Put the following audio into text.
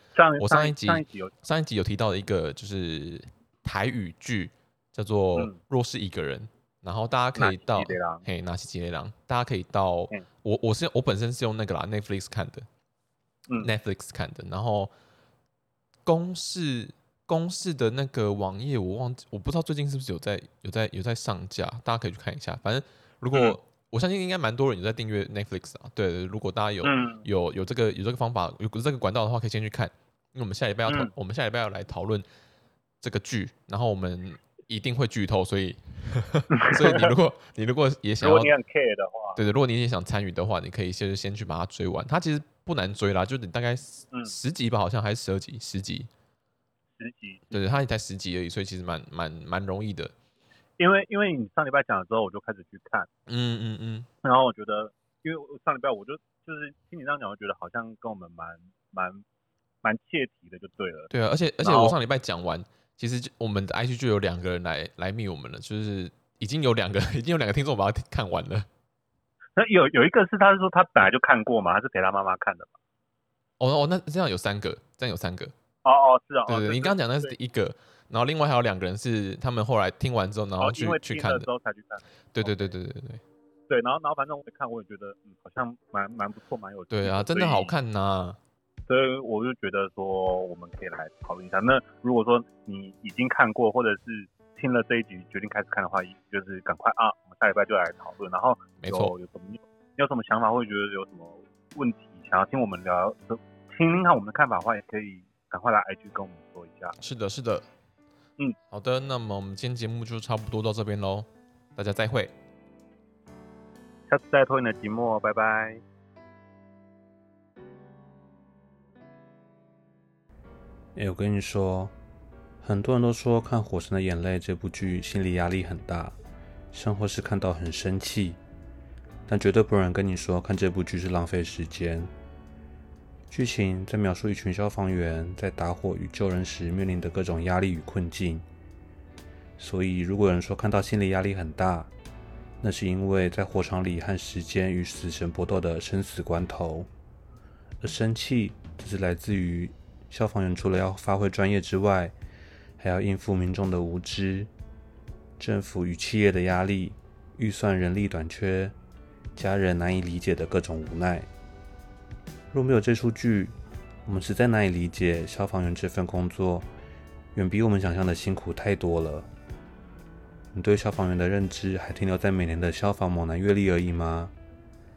上我上上一集上一集有上一集有提到的一个就是台语剧叫做《嗯若是一个人》，然后大家可以哪是到吉雷郎嘿纳西吉雷郎，大家可以到、嗯我我是我本身是用那个啦 Netflix 看的、嗯 n e t f l i x 看的，然后公式公式的那个网页我忘记我不知道最近是不是有在有在有在上架，大家可以去看一下。反正如果、嗯我相信应该蛮多人有在订阅 Netflix 啊，对，对如果大家有、嗯有有这个有这个方法有这个管道的话，可以先去看。因为我们下礼拜要讨，嗯我们下礼拜要来讨论这个剧，然后我们一定会剧透，所 以所以你如果你如果也想如要果你很 care 的话，对对，如果你也想参与的话，你可以先先去把它追完。它其实不难追啦，就是你大概十嗯十集吧，好像还是十二集，十集。十集，对对，它也才十集而已，所以其实蛮蛮蛮容易的。因为因为你上礼拜讲了之后，我就开始去看，嗯嗯嗯，然后我觉得，因为我上礼拜我就就是听你这样讲，我觉得好像跟我们蛮蛮蛮切题的，就对了。对啊，而且而且然后我上礼拜讲完，其实就我们的 IG 就有两个人来来密我们了，就是已经有两个 已经有两个听众把它看完了。那有有一个是他是说他本来就看过嘛，他是陪他妈妈看的嘛。哦哦，那这样有三个，这样有三个。哦哦，是啊，对哦对，就你刚刚讲那是对第一个，然后另外还有两个人是他们后来听完之后，然后哦，去因为去听看了的之。后才去看。对对对对对对对，然后然后反正我也看，我也觉得嗯，好像蛮蛮不错，蛮有趣对啊，真的好。看呐、所以所以我就觉得说，我们可以来讨论一下。那如果说你已经看过，或者是听了这一集决定开始看的话，就是赶快啊，我们下礼拜就来讨论。然后没错，有有什么你有什么想法，或者觉得有什么问题想要听我们聊，听听看我们的看法的话，也可以赶快来 IG 跟我们说一下。是的，是的。嗯，好的，那么我们今天节目就差不多到这边喽，大家再会。下次再拖你的寂寞哦，拜拜。哎、我跟你说，很多人都说看《火神的眼泪》这部剧心理压力很大，甚或是看到很生气，但绝对不能跟你说看这部剧是浪费时间。剧情在描述一群消防员在打火与救人时面临的各种压力与困境，所以如果有人说看到心理压力很大，那是因为在火场里和时间与死神搏斗的生死关头。而生气则是来自于消防员除了要发挥专业之外，还要应付民众的无知、政府与企业的压力、预算人力短缺、家人难以理解的各种无奈。若没有这出剧，我们实在难以理解消防员这份工作远比我们想象的辛苦太多了。你对消防员的认知还停留在每年的消防猛男阅历而已吗？